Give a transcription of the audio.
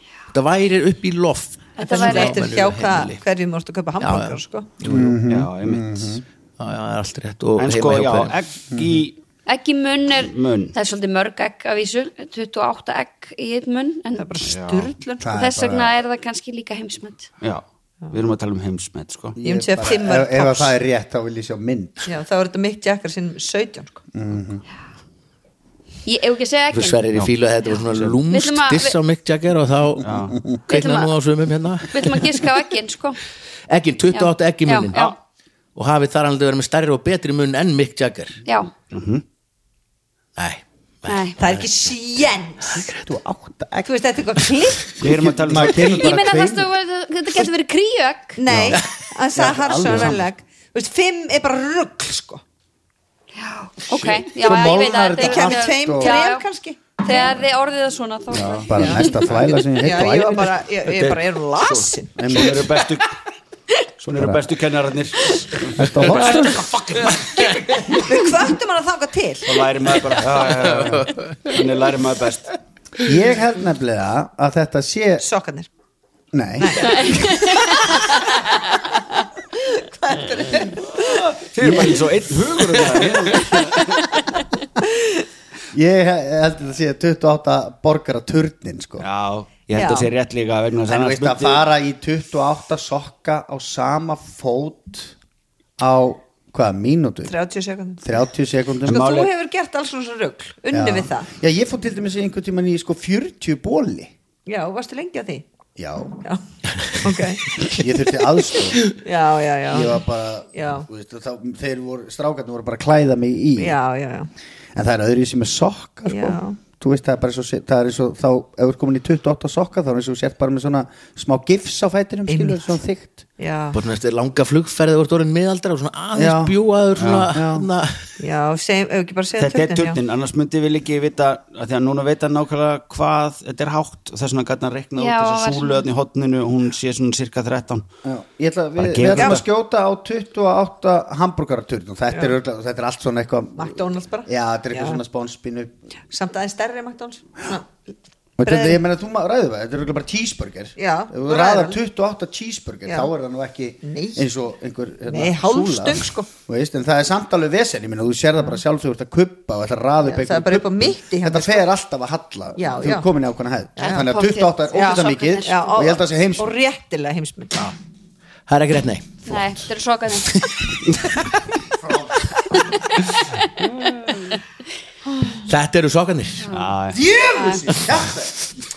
þetta væri upp í loft Þetta það verður væri- eftir hjá hvað hverjum vorstu að kaupa hambúrgar sko. já, einmitt já, já, það er allt rétt og en heima sko, hjá já, hverjum. egg í Egg í munn er, Munn. það er svolítið mörg egg af vísu, 28 egg í eitt munn, en það er bara styrlun Það og er þess vegna bara- er það kannski líka heimsmynd. Mhm. já, við erum að tala um heimsmet sko. Ég myndi segja Bara- fimm mörg ef, ef að tops. það er rétt þá vil ég sjá mynd Já, það var þetta Mick Jagger sinn 17 sko. Ég, ef ekki að Fyrir segja eggin, Sverrir í fílu að þetta var svona Við ætlum lúmst að- diss á Mick Jagger og þá Við ætlum kveikna að- nú á sumum hérna við ætlum að giska á eggin, sko. Eggin, 28 Já. egg í munnin Já, já. og hafið þar alveg verið með stærri og betri munn en Mick Jagger Já, Nei, nei. Það er ekki sjens þú átta egg Þú veist, þetta er eitthvað klipp við erum að tala um Maður kemur Ég bara meina tveim- það stóð, þetta getur verið kríögg. Nei, það sagði Harsson velleg Þú veist, fimm er bara rugg sko. Ok, já, Svo ég veit molnar að þetta sko. þetta Ekki er af tveim, Já, já. þrem kannski Þegar þið orðið það svona, þá bara næsta þvæla sem ég Já, ég heitt á var æfinni bara, ég, ég bara er lasin svona eru bestu svona eru bestu kennararnir næsta hóttur Við kvöttum hann að þanga til þá læri maður bara já, já, já, já. þannig læri maður best ég held nefnilega að þetta sé Sokkarnir nei, þið eru bara eins og einn hugur um það. ég held að þetta sé 28 borgara turnin sko já, ég held að það sé rétt líka vegna þess en þú annars veist að myndi- fara í 28 sokka á sama fót á hvað mínútu 30 sekundum 30 sekundum Sko, þú Málið- hefur gert alls svona rugg Unni Já. við það já ég fór til dæmis einhvern tímann í sko 40 bóli Já, varstu lengi að því? já Já, ok ég þurfti aðstof Já, já, já ég var bara Já. þú veist, þá, þeir voru, strákarnir voru bara að klæða mig í Já, já, já en það er öðru sem er sokka sko. Já. þú veist það er bara svo, það er svo þá ef þú er komin í 28 sokka þá er eins og þú sért bara með svona smá gifs á fætinum skilur Einmitt. svona þygt Já, bara svona eftir langa flugferði voru orðin miðaldra og svona aðeins Já. bjúaður svona, Já. hérna, já, segjum, ef ekki bara segja þetta er turnin, já. turnin, annars myndi við ekki vita að því að núna veit hann nákvæmlega hvað þetta er hátt, þess vegna gætna að rekna Já, út þess var að súlu öðn í hotninu, hún sé svona cirka 13 Já, ég ætla, við, Bara við gerum ætlum að þetta. skjóta á 28 hambúrgaraturn og þetta er, örugglega- þetta er allt svona eitthvað McDonald's bara. Já, þetta er eitthvað Já. svona spónspinu Samt aðeins stærri McDonalds Svona, Þetta, breið- ég meina, þú ma- ræður það, þetta er örugglega bara cheeseburger Já, Ef þú þú ræðar ræður hann. 28 cheeseburger, Já. þá er það nú ekki Nei. eins og einhver hérna, Nei, hálf súla. stöng, sko. Þú veist, En það er samt alveg vesen, ég meina, þú sér það bara sjálf þú ert að kubba og ætlar að ræða Já, upp það er einhverjum bara upp á kubbum. mitt í henni, Þetta sko. fer alltaf að halla Já, Þú já. ert komin í ákvæmna hæð Já, Þannig að pottþétt. 28 er Já, ógæta mikið sokkarnir. já, og ég held að það sé heimsmynd Og réttilega heimsmynd Já, það er ekki rétt nei Nei, þetta eru svokaðið. Þetta eru sokkarnir það Jöfus, þetta